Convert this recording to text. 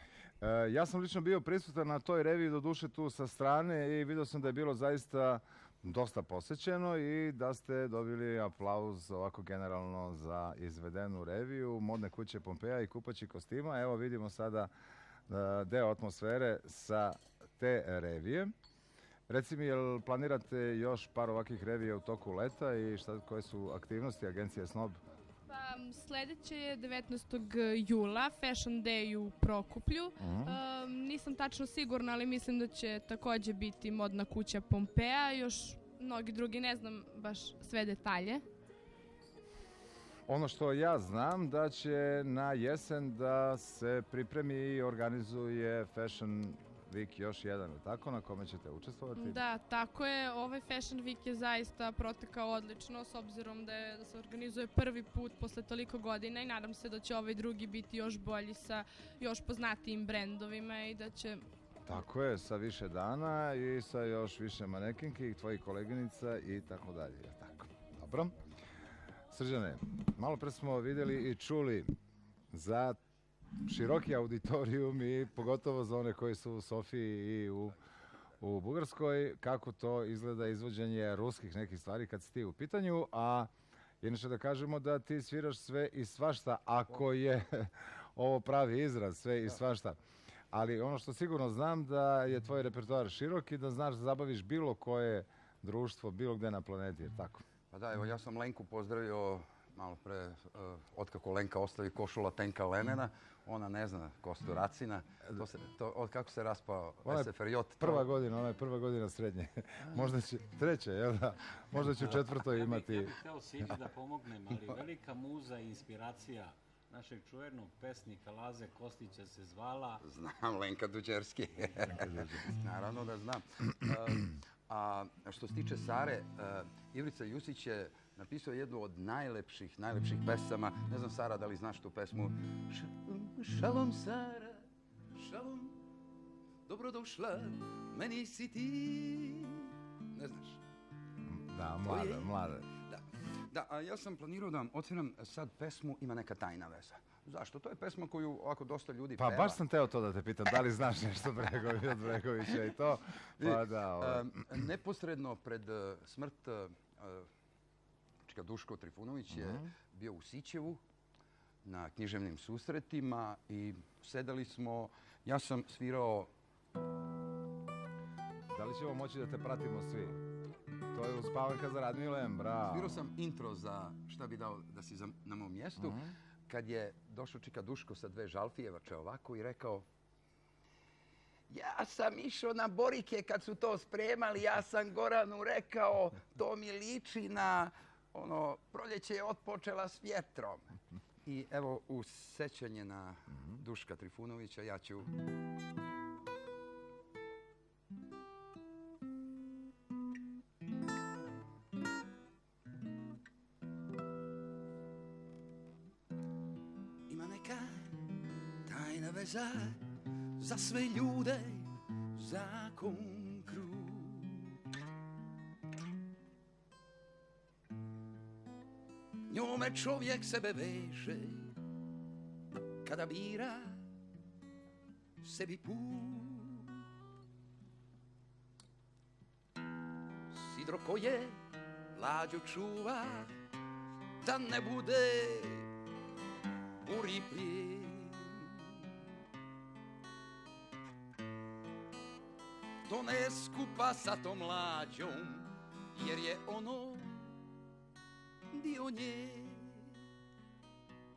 E, ja sam lično bio prisutan na toj reviji, do duše tu sa strane i vidio sam da je bilo zaista dosta posjećeno i da ste dobili aplauz ovako generalno za izvedenu reviju modne kuće Pompeja i kupaći kostima. Evo vidimo sada e, deo atmosfere sa te revije. Reci mi, jel planirate još par ovakvih revija u toku leta i šta, koje su aktivnosti agencije Snob? Pa, sledeće je 19. jula, Fashion Day u Prokuplju. Um, nisam tačno sigurna, ali mislim da će takođe biti modna kuća Pompeja, još mnogi drugi, ne znam baš sve detalje. Ono što ja znam da će na jesen da se pripremi i organizuje Fashion Week još jedan, je tako, na kome ćete učestvovati? Da, tako je. Ovaj Fashion Week je zaista protekao odlično, s obzirom da, je, da se organizuje prvi put posle toliko godina i nadam se da će ovaj drugi biti još bolji sa još poznatijim brendovima i da će Tako je, sa više dana i sa još više manekinki i tvojih koleginica i tako dalje. Tako. Dobro. Srđane, malo pre smo vidjeli i čuli za široki auditorijum i pogotovo za one koji su u Sofiji i u, u Bugarskoj, kako to izgleda izvođenje ruskih nekih stvari kad si ti u pitanju, a inače da kažemo da ti sviraš sve i svašta, ako je ovo pravi izraz, sve i svašta. Ali ono što sigurno znam da je tvoj repertoar širok i da znaš da zabaviš bilo koje društvo, bilo gde na planeti, jer tako? Pa da, evo ja sam Lenku pozdravio malo pre, uh, otkako Lenka ostavi košula Tenka Lenena, ona ne zna Kostu Racina, to se, to, od kako se raspao Ona SFRJ. to- Prva godina, ona je prva godina srednje. Možda će, treće, jel da? Možda će u četvrtoj Ja imati... bih hteo Sidi da pomognem, ali velika muza i inspiracija našeg čuvenog pesnika Laze Kostića se zvala Znam, Lenka Duđerski. Naravno da znam. A što se tiče Sare, uh, Ivrica Jusić je napisao jednu od najlepših, najlepših pesama. Ne znam, Sara, da li znaš tu pesmu? Šalom, Sara, šalom, dobrodošla, meni si ti. Ne znaš? Da, mlada, mlada. Da, da a ja sam planirao da vam odsviram sad pesmu Ima neka tajna veza. Zašto? To je pesma koju ovako dosta ljudi Pa peva. baš sam teo to da te pitam, da li znaš nešto Bregovi od Bregovića i to? Pa da, ovaj. Um, neposredno pred uh, smrt Čika Duško Trifunović je Mhm. bio u Sićevu na književnim susretima i sedeli smo, ja sam svirao, Da li ćemo moći da te pratimo svi? To je uspavanka za Radmilem, bravo. svirao sam intro za šta bi dao da si za, na mom mjestu, Mhm. kad je došao Čika Duško sa dve žalfijevače ovako i rekao Ja sam išao na Borike kad su to spremali, ja sam Goranu rekao, to mi liči na ono, proljeće je otpočela s vjetrom. I evo, u sećanje na Duška Trifunovića, ja ću... Ima neka tajna veza za sve ljude, zakon Njome čovjek sebe veže kada bira sebi put. Sidro koje lađu čuva da ne bude buri plijen. To ne skupa sa tom mlađom, jer je ono dio nje.